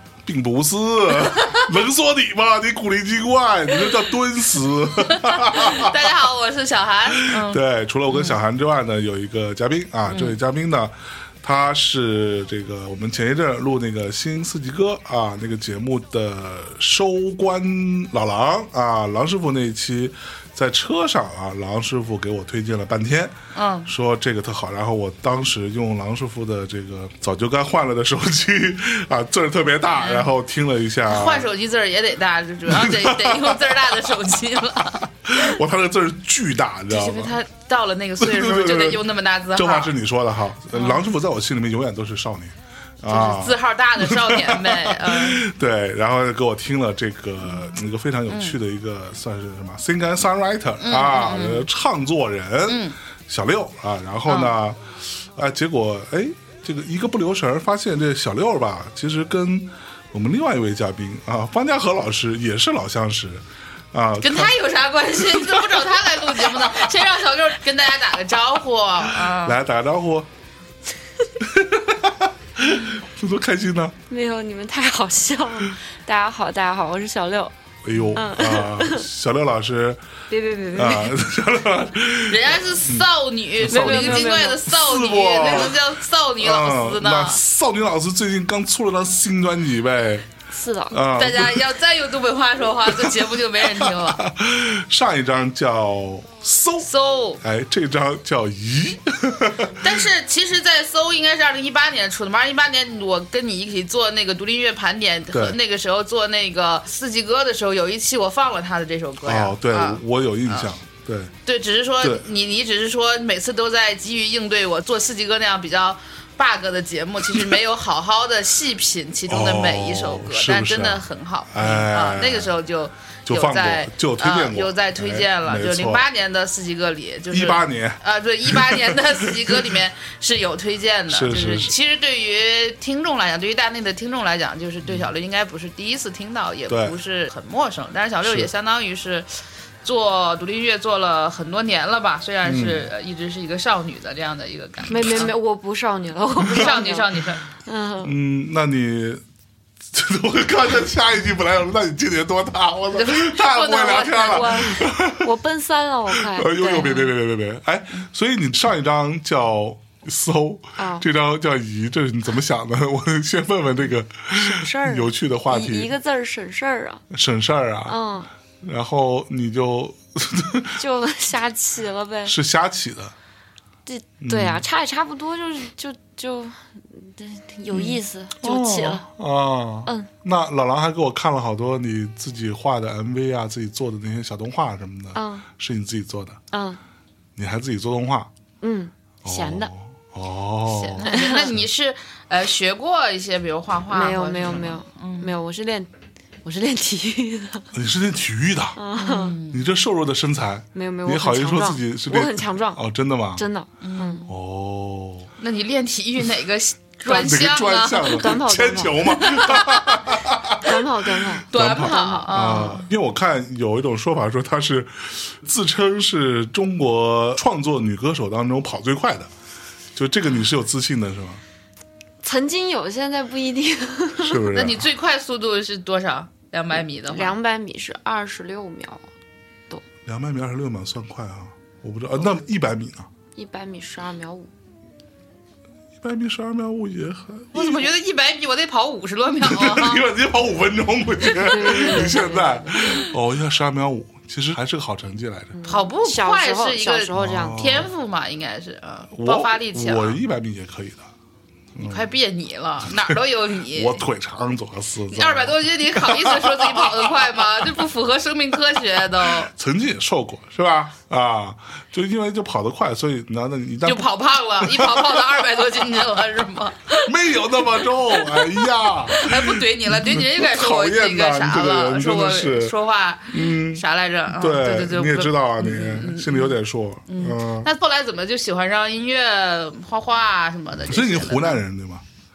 并不是， 能说你吗？你古灵精怪，你这叫蹲死。大家好，我是小韩。嗯，对，除了我跟小韩之外呢，有一个嘉宾啊，这位嘉宾呢，他是这个我们前一阵儿录那个《新四季歌》啊那个节目的收官老狼啊，狼师傅那一期。在车上啊，狼师傅给我推荐了半天，嗯说这个特好。然后我当时用狼师傅的这个早就该换了的手机 啊，字儿特别大，然后听了一下，嗯换手机字儿也得大，就主 要得得用字儿大的手机了。我他的字儿巨大，你知道就是因吗为？他到了那个岁对数，对对就对得用那么大字这话号，是你说的哈，呃嗯郎师傅在我心里面永远都是少年就是啊。字号大的少年 呗。嗯，对，然后给我听了这个一个非常有趣的一个、算是什么 singer songwriter、啊，呃唱作人、小六啊，然后呢，啊，结果哎，这个一个不留神儿发现这小六吧，其实跟我们另外一位嘉宾啊方家和老师也是老相识啊，跟他有啥关系？你怎么不找他来录节目呢？先让小六跟大家打个招呼啊！来打个招呼， 这多开心呢、没有，你们太好笑了。大家好，大家好，我是小六。哎呦啊、小六老师别别别别别，啊， 小六老师人家是少女，嗯少啊古女灵精怪的少女，是不那能叫少女老师啊那呢？少女老师最近刚出了张新专辑呗，是的，啊，大家要再用东北话说话，这节目就没人听了。 上一张叫《搜》，搜，哎，这张叫《咦》，但是其实，在搜应该是二零一八年出的嘛。二零一八年我跟你一起做那个独立音乐盘点，和那个时候做那个四季歌的时候，有一期我放了他的这首歌呀。哦，对啊，我有印象，对，对，只是说对你你只是说每次都在急于应对我做四季歌那样比较 bug 的节 目，其实没有好好的细品其中的每一首歌，哦是不是啊但真的很好、哎啊。那个时候就。就有放过在就有推荐啊过有在推荐了，哎没就错零八年的四季歌里，就是一八年，啊，对，一八 年的四季歌里面是有推荐的，是就是是其实对于听众来讲，对于大内的听众来讲，就是对小六应该不是第一次听到，也对不是很陌生，但是小六是也相当于是。做独立音乐做了很多年了吧，虽然是、嗯呃一直是一个少女的这样的一个感觉，没没没，我不少女了，我不少少女女少女。女少女，嗯，嗯，那你。我刚才下一句本来有，那你今年多大？我操，太不会聊天了。我我奔三了，我快。哎呦呦，别对别别别别别！哎，所以你上一张叫搜啊，这张叫移，这是你怎么想的？我先问问这个省事儿啊，有趣的话一一题，个字儿省事儿啊。省事儿啊。嗯，然后你就就瞎起了呗。是瞎起的，这对啊，差也差不多，就是就就对有意思就起了。哦。嗯，那老狼还给我看了好多你自己画的 MV 啊，自己做的那些小动画什么的，嗯是你自己做的，嗯你还自己做动画，嗯，闲的。哦。哦那你是呃学过一些比如画画？没有或者没有什么没有，没有，我是练我是练体育的。你是练体育的，嗯你这瘦弱的身材，没有没有你我好很意思说强自己壮是我练很强壮哦，真的吗？真的，哦，那你练体育哪个专 哪个项专啊？项短跑铅球吗？短跑短跑，短跑短跑啊，啊，因为我看有一种说法说她是自称是中国创作女歌手当中跑最快的，就这个你是有自信的是吗？曾经有，现在不一定。 是不是？那你最快速度是多少？两百米的话， 两百米是二十六秒，两百米二十六秒算快啊？我不知道，啊、那一百米呢？一百米十二秒五。一百米十二秒五也很。 我怎么觉得一百米我得跑五十多秒啊 你？把你跑五分钟，我 觉得对对你现在哦，要十二秒五，其实还是个好成绩来着。跑步小快时候是一小时个候这样，天赋嘛，应该是啊，我爆发力我强。一百米也可以的，你快别你了，哪儿都有你 我。腿长，左个四字。二百多斤，你好意思说自己跑得快吗？ 这不符合生命科学都，曾经也瘦过，是吧？啊，就因为就跑得快，所以那那你一旦就跑胖了，一跑胖到二百多斤去了是吗？ 没有那么重， 哎呀，哎，不怼你了，怼你人家该说讨我厌呐那个啥你这个了，人说我真的是说话嗯，啥来着？啊对对，你也不嗯知道啊，你心里有点数，嗯，那后来怎么就喜欢上音乐、画画什么的？所以你湖南人对吗？